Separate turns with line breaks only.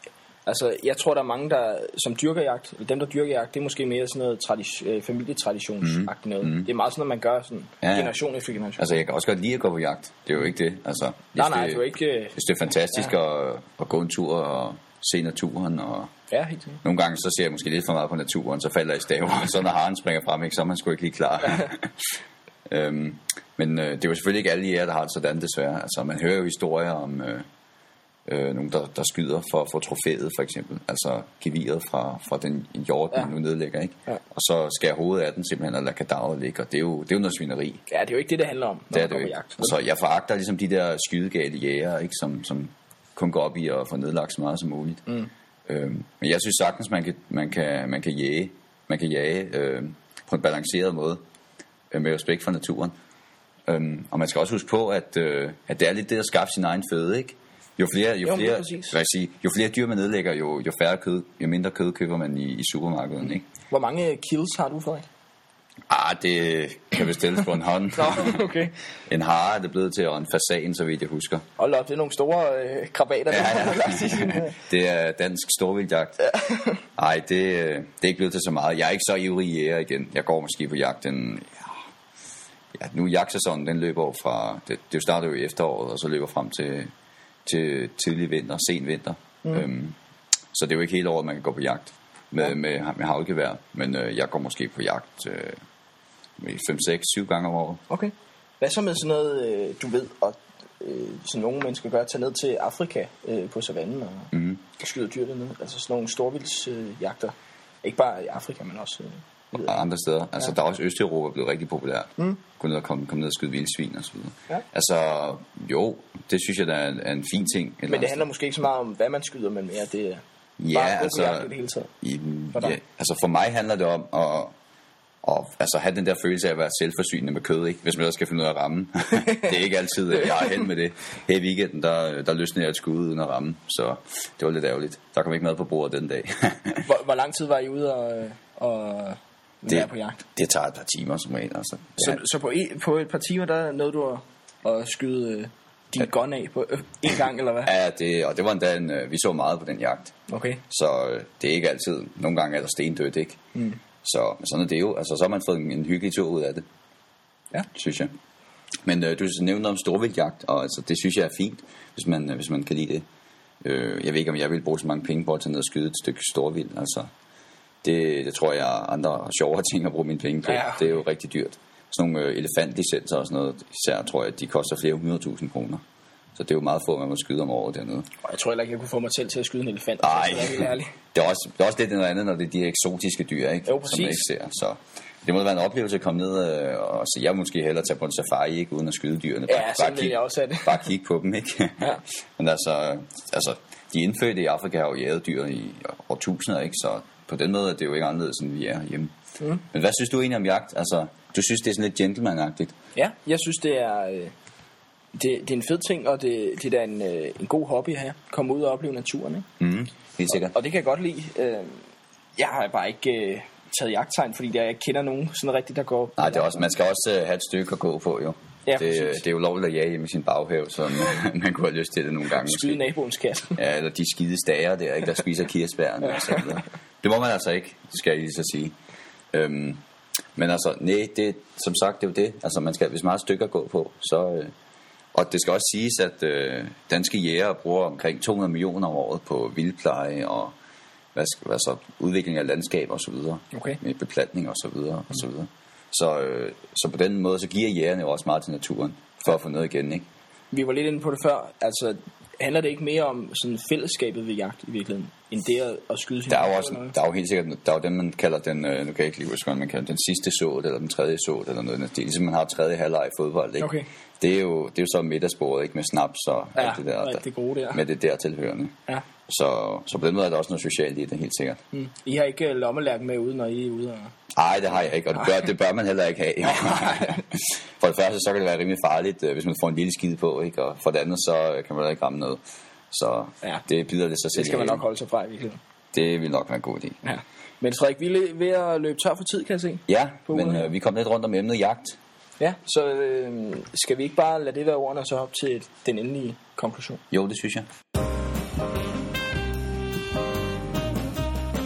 altså, jeg tror, der er mange, der som dyrker jagt, eller dem, der dyrker jagt, det er måske mere sådan noget tradi- øh, familietraditionsagtigt noget. Mm. Det er meget sådan noget, man gør sådan
Mhm. Ja, ja.
generation efter generation. Altså,
Altså, jeg kan også godt lide at gå på jagt. Det er jo ikke det. Altså, hvis
nej, nej, det er jo ikke... Øh,
Hvis det er fantastisk ja. at, at gå en tur og se naturen, og
ja, helt sikkert.
nogle gange så ser jeg måske lidt for meget på naturen, så falder jeg i staver, og så når haren springer frem, ikke, så er man sgu ikke lige klar. øhm, men øh, det er jo selvfølgelig ikke alle jer, der har det sådan, desværre. Altså, man hører jo historier om øh, øh, nogen, der, der skyder for at få trofæet, for eksempel. Altså geviret fra, fra den jord, man nu nedlægger, ikke?
Ja.
Og så skærer hovedet af den simpelthen, og lader kadaveret ligge, og det er jo, det er jo noget svineri.
Ja, det er jo ikke det, det handler om, når
Det er det
man går
jo
på
ikke.
jagt.
Så jeg foragter ligesom de der skydegale jæger, ikke, som, som kun går op i at få nedlagt så meget som muligt. Mm. Øhm, men jeg synes sagtens, man kan, man kan, man kan jage, man kan jage øh, på en balanceret måde, øh, med respekt for naturen. Øhm, og man skal også huske på, at, øh, at det er lidt det at skaffe sin egen føde, ikke? Jo flere, jo,
Jo, lige
flere,
præcis.
hvad jeg sige, jo flere dyr man nedlægger, jo, jo, færre kød, jo mindre kød køber man i, i supermarkedet, ikke?
Hvor mange øh, kills har du, Frederik?
Ah, det kan vi stilles på en hånd.
Nå, okay.
En hare er det blevet til, og en fasan, så vidt jeg husker.
Hold op, det er nogle store øh, krabater.
Ja,
der kommer langs i sin,
ja.
øh.
det er dansk storvildjagt. Nej, det, øh, det er ikke blevet til så meget. Jeg er ikke så ivrig jæger igen. Jeg går måske på jagt den... Ja, nu er jagtsæsonen, den løber jo fra... Det, det starter jo i efteråret, og så løber frem til, til tidlig vinter, sen vinter. Mm. Øhm, så det er jo ikke hele året, man kan gå på jagt med, ja. med, med havlgevær. Men øh, jeg går måske på jagt øh, 5-6-7 gange om året.
Okay. Hvad så med sådan noget, øh, du ved, og øh, som nogle mennesker gør, tage ned til Afrika øh, på savannen og,
Mhm.
mm. og skyde dyr dernede? Altså sådan nogle storvildsjagter. Øh, jagter. ikke bare i Afrika, men også... Øh, i
og andre steder. Altså, ja. der er også Østeuropa blevet rigtig populært. Mm. Gå ned og komme, komme ned og skyde vildsvin og så videre.
Ja.
Altså, jo, det synes jeg, der er en, er en fin ting. et eller
men det
andet
handler måske ikke så meget om, hvad man skyder, men mere det er
Ja,
bare at gå på
altså-
jagt i det hele taget.
I,
For dig?
ja, altså for mig handler det om at, at altså have den der følelse af at være selvforsynende med kød, ikke? hvis man ellers skal finde ud af at ramme. det er ikke altid, at jeg er hen med det. Her i weekenden, der, der løsnede jeg et skud uden at ramme, så det var lidt ærgerligt. Der kom ikke mad på bordet den dag.
Hvor, hvor lang tid var I ude og, øh, og det, være på jagt?
det tager et par timer som regel. Altså.
Så, så på, et, på et par timer, der nåede du at, at skyde øh, din ja. gun af på øh, en gang, eller hvad?
Ja, det, og det var endda en, øh, vi så meget på den jagt.
Okay.
Så øh, det er ikke altid. Nogle gange er der stendødt, ikke? Mm. Så sådan er det jo. Altså, så har man fået en, en hyggelig tur ud af det.
Ja.
Synes jeg. Men øh, du nævnte noget om storvildjagt, og altså, det synes jeg er fint, hvis man, øh, hvis man kan lide det. Øh, jeg ved ikke, om jeg vil bruge så mange penge på at tage ned og skyde et stykke storvild. Altså, det, det tror jeg er andre sjovere ting at bruge mine penge på.
Ja.
Det er jo rigtig dyrt. Sådan nogle øh, elefantlicenser og sådan noget, især tror jeg, de koster flere hundredtusind kroner. Så det er jo meget få, man må skyde om året dernede.
Og jeg tror heller ikke, jeg kunne få mig selv til at skyde en elefant.
Nej,
Det er helt ærlig.
det er, også, det er også lidt noget andet, når det er de eksotiske dyr, ikke?
Jo,
som man
præcis.
ikke ser. Så. det må da være en oplevelse at komme ned øh, og så jeg vil måske hellere tage på en safari, ikke uden at skyde dyrene.
Ja, sådan ville jeg også have det.
bare kigge på dem, ikke?
Ja.
Men altså, altså, de indfødte i Afrika har jo jaget dyr i årtusinder, ikke? Så på den måde er det jo ikke anderledes, end vi er hjemme. Mm. Men hvad synes du egentlig om jagt? Altså, du synes, det er sådan lidt gentlemanagtigt.
Ja, jeg synes, det er, øh, det, det er en fed ting, og det, det er da en, øh, en god hobby at have. Komme ud og opleve naturen, ikke?
Mm. Helt sikkert.
Og det kan jeg godt lide. Øh, jeg har bare ikke øh, taget jagttegn, fordi jeg ikke kender nogen sådan rigtigt, der går...
Nej, det er også, man skal også øh, have et stykke at gå på, jo.
Ja,
det, øh,
præcis.
det er jo lovligt at jage hjemme i sin baghave, så man, man kunne have lyst til det nogle gange.
Skyde
måske.
naboens kat.
Ja, eller de skide stager der, ikke, der spiser kirsebærne og sådan noget. Det må man altså ikke, skal jeg lige så sige. Øhm, men altså, nej, det, som sagt, det er jo det. Altså, man skal, hvis man har et stykke at gå på, så... Øh, og det skal også siges, at øh, danske jæger bruger omkring 200 millioner om året på vildpleje og hvad, skal- hvad så, udvikling af landskab og så videre.
Okay.
Med beplantning og så videre og så videre. Så, øh, så på den måde, så giver jægerne jo også meget til naturen for at få noget igen, ikke?
Vi var lidt inde på det før. Altså, handler det ikke mere om sådan fællesskabet ved jagt i virkeligheden, end det at, at skyde sin
Der er jo
egen
også,
eller hvad?
der er jo helt sikkert, der er jo den, man kalder den, øh, nu kan jeg ikke lige huske, hvad man kalder den, den sidste såd, eller den tredje såd, eller noget. i den stil. ligesom man har tredje halvleg i fodbold, ikke?
Okay.
Det er jo, det er jo så middagsbordet, ikke? Med snaps og
Ja,
alt det der.
og alt det gode der.
Med det der tilhørende.
Ja.
Så, så på den måde er der også noget socialt i det, helt sikkert.
Mm. I har ikke øh, lommelærken med ude, når I er ude og...
Nej, det har jeg ikke, og det bør, det bør man heller ikke have. for det første, så kan det være rimelig farligt, øh, hvis man får en lille skide på, ikke? og for det andet, så øh, kan man heller ikke ramme noget. Så
Ja.
ja. det bider det sig selv.
Det
i
skal man nok
halen.
holde sig fra i virkeligheden.
Det vil nok være en god idé.
Ja. Men Frederik, vi er lidt ved at løbe tør for tid, kan jeg se.
Ja,
På
men
uret.
øh, vi kom lidt rundt om emnet jagt.
Ja, så øh, skal vi ikke bare lade det være ordene og så op til den endelige konklusion?
Jo, det synes jeg.